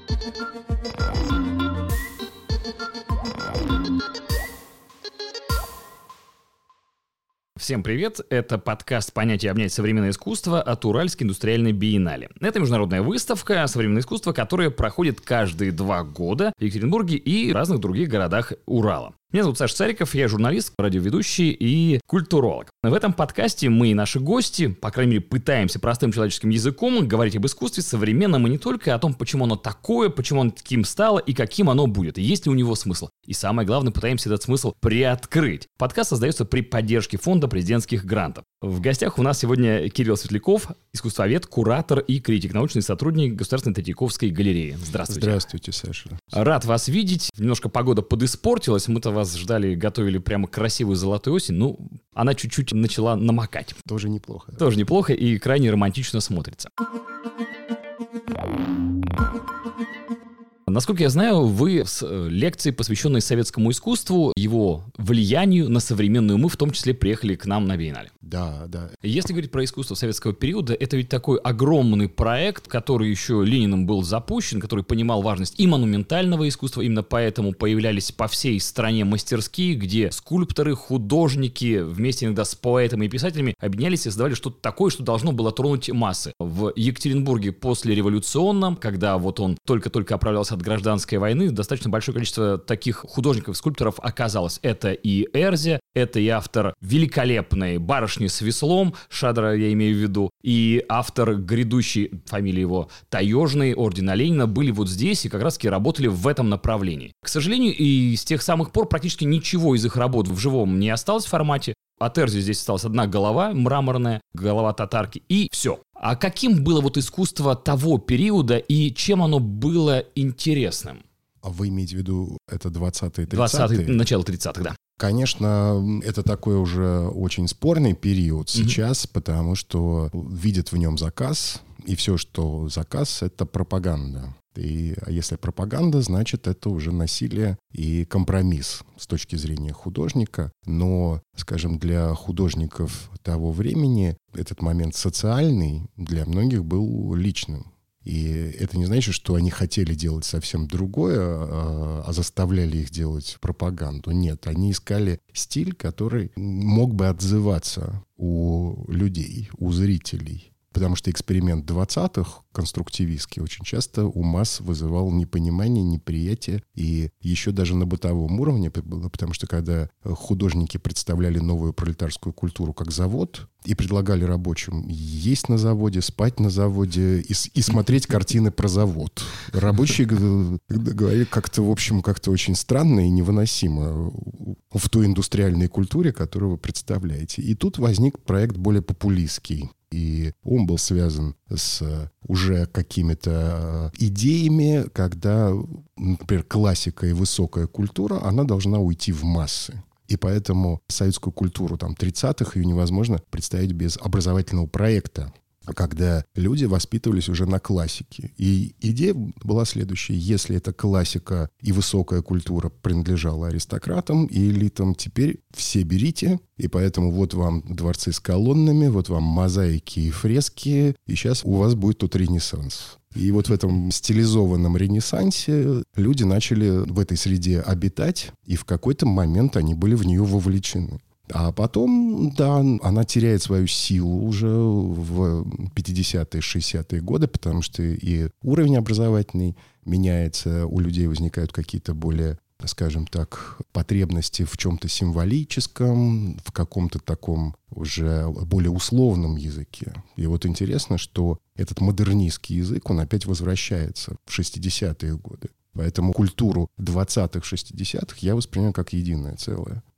Всем привет! Это подкаст «Понятие обнять современное искусство» от Уральской индустриальной биеннале. Это международная выставка современного искусства, которая проходит каждые два года в Екатеринбурге и разных других городах Урала. Меня зовут Саша Цариков, я журналист, радиоведущий и культуролог. В этом подкасте мы и наши гости, по крайней мере, пытаемся простым человеческим языком говорить об искусстве современном и не только о том, почему оно такое, почему оно таким стало и каким оно будет, и есть ли у него смысл. И самое главное, пытаемся этот смысл приоткрыть. Подкаст создается при поддержке фонда президентских грантов. В гостях у нас сегодня Кирилл Светляков, искусствовед, куратор и критик, научный сотрудник Государственной Третьяковской галереи. Здравствуйте. Здравствуйте, Саша. Рад вас видеть. Немножко погода подиспортилась. Мы-то вас ждали, готовили прямо красивую золотую осень. Ну, она чуть-чуть начала намокать. Тоже неплохо. Тоже неплохо и крайне романтично смотрится. Насколько я знаю, вы с э, лекции, посвященной советскому искусству, его влиянию на современную мы, в том числе, приехали к нам на Биеннале. Да, да. Если говорить про искусство советского периода, это ведь такой огромный проект, который еще Лениным был запущен, который понимал важность и монументального искусства, именно поэтому появлялись по всей стране мастерские, где скульпторы, художники вместе иногда с поэтами и писателями объединялись и создавали что-то такое, что должно было тронуть массы. В Екатеринбурге после революционном, когда вот он только-только оправлялся от гражданской войны достаточно большое количество таких художников, скульпторов оказалось. Это и Эрзи, это и автор великолепной «Барышни с веслом», Шадра я имею в виду, и автор грядущей, фамилия его Таежный, Ордена Ленина, были вот здесь и как раз-таки работали в этом направлении. К сожалению, и с тех самых пор практически ничего из их работ в живом не осталось в формате. От Эрзи здесь осталась одна голова мраморная, голова татарки, и все. А каким было вот искусство того периода и чем оно было интересным? А вы имеете в виду это 20-е, 30-е? 20 начало 30-х, да. Конечно, это такой уже очень спорный период сейчас, mm-hmm. потому что видят в нем заказ, и все, что заказ, это пропаганда. И а если пропаганда, значит, это уже насилие и компромисс с точки зрения художника. Но, скажем, для художников того времени этот момент социальный для многих был личным. И это не значит, что они хотели делать совсем другое, а, а заставляли их делать пропаганду. Нет, они искали стиль, который мог бы отзываться у людей, у зрителей. Потому что эксперимент 20-х, конструктивистский, очень часто у масс вызывал непонимание, неприятие. И еще даже на бытовом уровне было, потому что когда художники представляли новую пролетарскую культуру как завод и предлагали рабочим есть на заводе, спать на заводе и, и смотреть картины про завод. Рабочие говорили как-то, в общем, как-то очень странно и невыносимо в той индустриальной культуре, которую вы представляете. И тут возник проект более популистский и он был связан с э, уже какими-то э, идеями, когда, например, классика и высокая культура, она должна уйти в массы. И поэтому советскую культуру там 30-х ее невозможно представить без образовательного проекта когда люди воспитывались уже на классике. И идея была следующая. Если эта классика и высокая культура принадлежала аристократам и элитам, теперь все берите, и поэтому вот вам дворцы с колоннами, вот вам мозаики и фрески, и сейчас у вас будет тут ренессанс. И вот в этом стилизованном ренессансе люди начали в этой среде обитать, и в какой-то момент они были в нее вовлечены. А потом, да, она теряет свою силу уже в 50-е, 60-е годы, потому что и уровень образовательный меняется, у людей возникают какие-то более скажем так, потребности в чем-то символическом, в каком-то таком уже более условном языке. И вот интересно, что этот модернистский язык, он опять возвращается в 60-е годы. Поэтому культуру 20-х, 60-х я воспринимаю как единое целое.